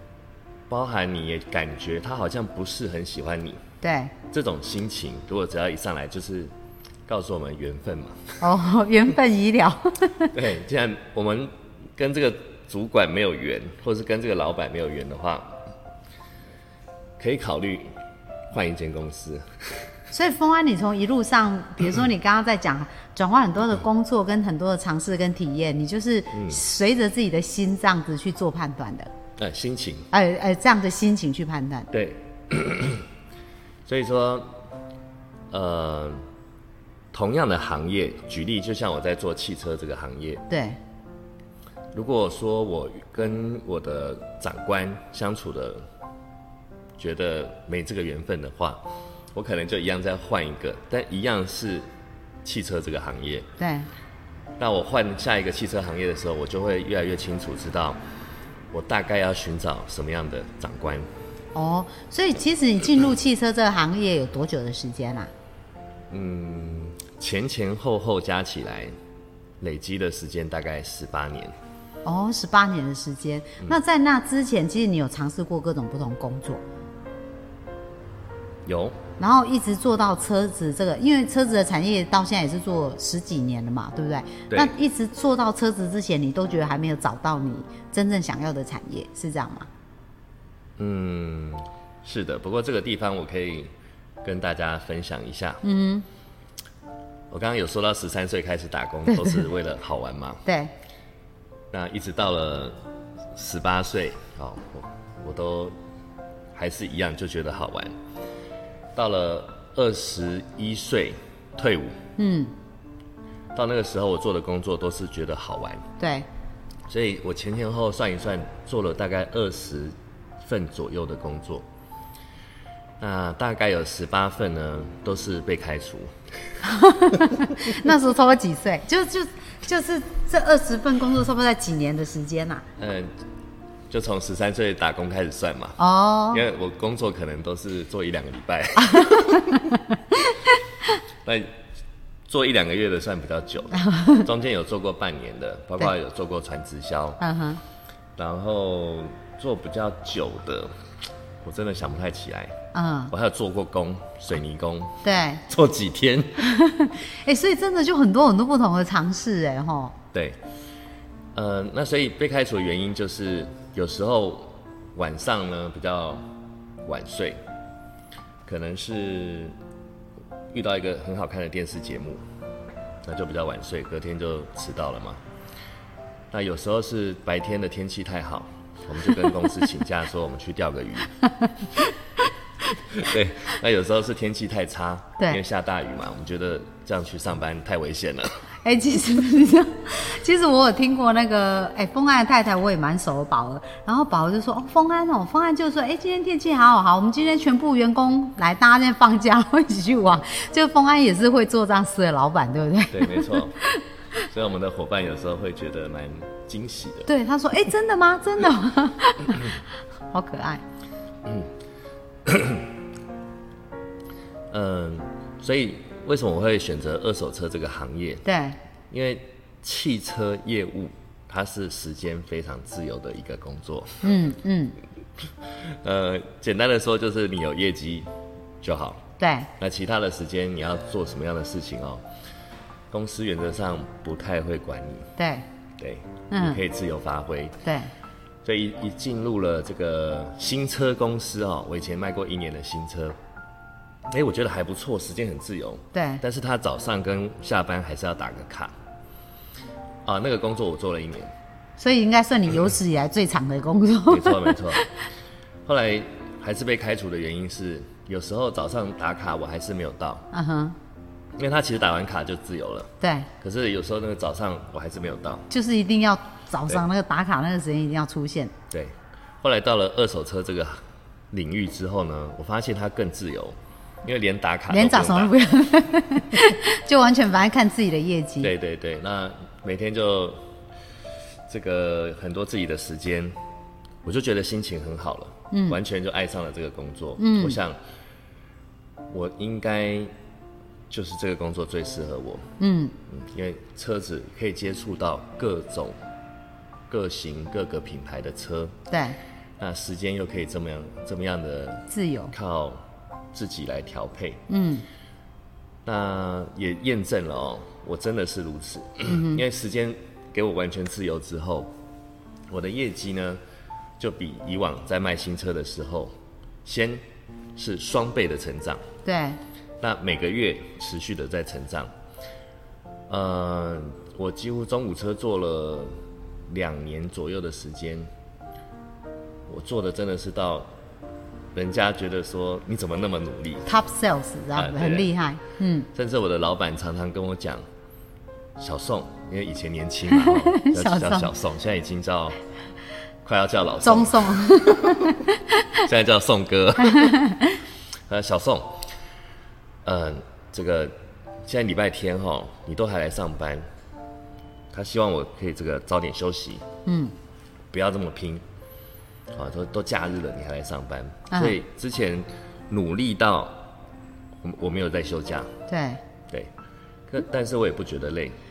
包含你也感觉他好像不是很喜欢你，对，这种心情，如果只要一上来就是告诉我们缘分嘛，哦， 缘分已了， 对，既然我们跟这个主管没有缘，或是跟这个老板没有缘的话，可以考虑换一间公司。所以峰安，你从一路上，比如说你刚刚在讲转换很多的工作跟很多的尝试跟体验，你就是随着自己的心这样子去做判断的，呃，心情呃呃，这样的心情去判断。对， 所以说，呃，同样的行业，举例，就像我在做汽车这个行业，对如果说我跟我的长官相处的，觉得没这个缘分的话，我可能就一样再换一个，但一样是汽车这个行业。对那我换下一个汽车行业的时候，我就会越来越清楚知道，我大概要寻找什么样的长官。哦，所以其实你进入汽车这个行业有多久的时间啦、啊前前后后加起来，累积的时间大概十八年。哦，十八年的时间。那在那之前，其实你有尝试过各种不同工作，有，然后一直做到车子这个，因为车子的产业到现在也是做十几年了嘛，对不对？对那一直做到车子之前，你都觉得还没有找到你真正想要的产业，是这样吗？是的，不过这个地方我可以跟大家分享一下。嗯，我刚刚有说到十三岁开始打工，都是为了好玩嘛。对，那一直到了十八岁，哦，我我都还是一样，就觉得好玩。到了二十一岁退伍，嗯，到那个时候我做的工作都是觉得好玩，对，所以我前前后后算一算，做了大概二十份左右的工作。那大概有十八份呢，都是被开除。那时候差不多几岁？ 就就就是这二十份工作，差不多在几年的时间啊呐、嗯，就从十三岁打工开始算嘛，哦，因为我工作可能都是做一两个礼拜，那做一两个月的算比较久，中间有做过半年的，包括对有做过传直销，嗯哼，然后做比较久的，我真的想不太起来。嗯，我还有做过工，水泥工，对，哎、做几天。所以真的就很多很多不同的尝试，哎吼，对，呃，那所以被开除的原因就是有时候晚上呢比较晚睡，可能是遇到一个很好看的电视节目，那就比较晚睡，隔天就迟到了嘛。那有时候是白天的天气太好，我们就跟公司请假说我们去钓个鱼。 对，那有时候是天气太差，对因为下大雨嘛，我们觉得这样去上班太危险了。 哎、其实你知道，其实我有听过那个，哎、丰安的太太，我也蛮熟宝儿。然后宝儿就说，哦，丰安哦，丰安就说，哎、今天天气好好好，我们今天全部员工来，大家今天放假，一起去玩。 就丰安也是会做这样事的老板，对不对？ 对，没错。所以我们的伙伴有时候会觉得蛮惊喜的。对，他说：“哎、真的吗？ 真的吗？”好可爱。嗯，所以为什么我会选择二手车这个行业？对，因为汽车业务它是时间非常自由的一个工作。嗯嗯， 呃，简单的说就是你有业绩就好，对那其他的时间你要做什么样的事情哦，公司原则上不太会管你，对对，嗯你可以自由发挥。对，所以一一进入了这个新车公司哦，我以前卖过一年的新车，哎，我觉得还不错，时间很自由。对但是他早上跟下班还是要打个卡。啊，那个工作我做了一年，所以应该算你有史以来最长的工作。 没错没错。后来还是被开除的原因是，有时候早上打卡我还是没有到，嗯哼，因为他其实打完卡就自由了。对，可是有时候那个早上我还是没有到，就是一定要早上那个打卡那个时间一定要出现。对。后来到了二手车这个领域之后呢，我发现它更自由，因为连打卡都连不用早上都打不用， 就完全反正看自己的业绩。对对对，那每天就这个很多自己的时间，我就觉得心情很好了，嗯，完全就爱上了这个工作，嗯，我想我应该就是这个工作最适合我，嗯因为车子可以接触到各种各型各个品牌的车，对，那时间又可以这么样这么样的自由。靠自己来调配，嗯，那也验证了哦，我真的是如此， 因为时间给我完全自由之后，我的业绩呢就比以往在卖新车的时候，先是双倍的成长，对，那每个月持续的在成长，呃，我几乎中古车做了两年左右的时间，我做的真的是到人家觉得说你怎么那么努力， top sales 这样啊子、对很厉害，嗯，甚至我的老板常常跟我讲，小宋，因为以前年轻嘛， 哦小叫宋叫小宋，现在已经叫快要叫老中宋，送现在叫宋哥。呃，小宋，嗯、这个现在礼拜天哈、你都还来上班，他希望我可以这个早点休息，嗯，不要这么拼，啊，都都假日了，你还来上班，嗯所以之前努力到我我没有在休假， 对，对，可但是我也不觉得累，